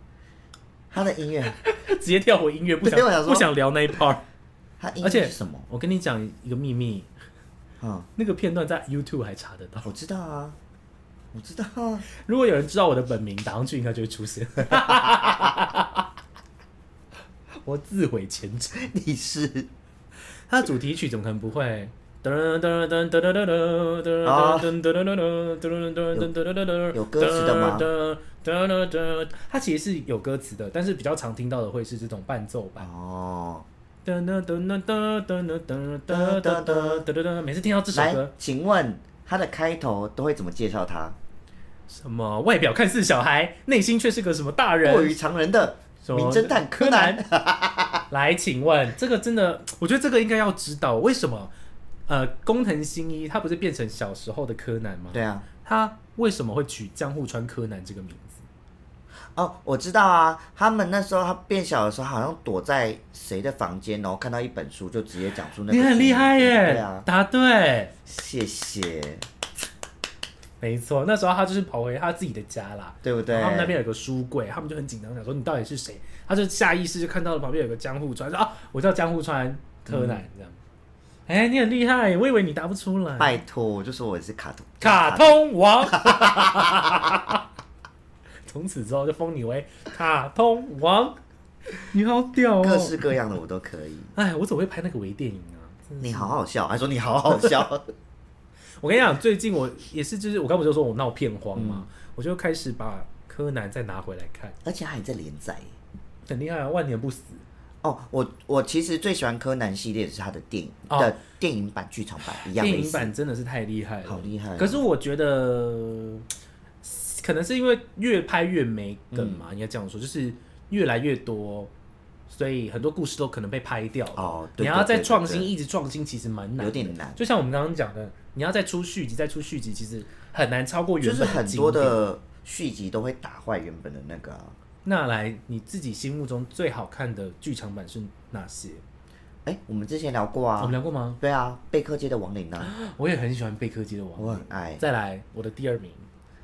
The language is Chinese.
他的音乐，直接跳回音乐，不想对我想说不想聊那一 part。他音而且乐是什么？我跟你讲一个秘密，嗯，那个片段在 YouTube 还查得到。我知道啊，我知道啊。如果有人知道我的本名，打上去应该就会出 现。我自毁前程。你是它的主题曲怎么可能不会？噔噔噔噔噔噔噔噔噔噔噔噔噔噔噔噔噔噔噔噔噔，它其实是有歌词的，但是比较常听到的会是这种伴奏版。哦，噔噔噔噔噔噔噔噔噔噔噔，每次听到这首来歌，，请问他的开头都会怎么介绍他？什么外表看似小孩，内心却是个什么大人？过于常人的什么名侦探柯南，来，请问这个真的，我觉得这个应该要知道为什么？呃，工藤新一他不是变成小时候的柯南吗？对啊，他为什么会取江户川柯南这个名字？哦，我知道啊。他们那时候他变小的时候，好像躲在谁的房间，然后看到一本书就直接讲出那个。你很厉害耶！对啊，答对，谢谢，没错。那时候他就是跑回他自己的家啦，对不对？然后他们那边有个书柜，他们就很紧张，想说你到底是谁？他就下意识就看到了旁边有个江户川，说啊，我叫江户川柯南、嗯这样。哎、你很厉害，我以为你答不出来。拜托，我就说我是卡通，卡通王， 从此之后就封你为卡通王，你好屌各哦！式各样的我都可以。哎，我怎么会拍那个微电影啊？真的是你好好笑，还说你好好笑， 我跟你讲，最近我也是，就是我刚不就说我闹片荒嘛，嗯我就开始把柯南再拿回来看，而且他还在连载耶。很厉害啊，万年不死。哦，我我其实最喜欢柯南系列的是他的电影、哦的电影版、剧场版一样电的意影思。版真的是太厉害了，好厉害哦可是我觉得，可能是因为越拍越没梗嘛，嗯应该这样说，就是越来越多，所以很多故事都可能被拍掉了。哦对你要再创对新，对对一直创新，其实蛮难的，有点难就像我们刚刚讲的，你要再出续集，再出续集，其实很难超过原就本是很经多典的续集都会打坏原本的那个啊、那来，你自己心目中最好看的剧场版是哪些？哎、我们之前聊过我们啊，聊过吗？对啊，贝克街的亡灵啊，我也很喜欢贝克街的王。我很爱。再来，我的第二名，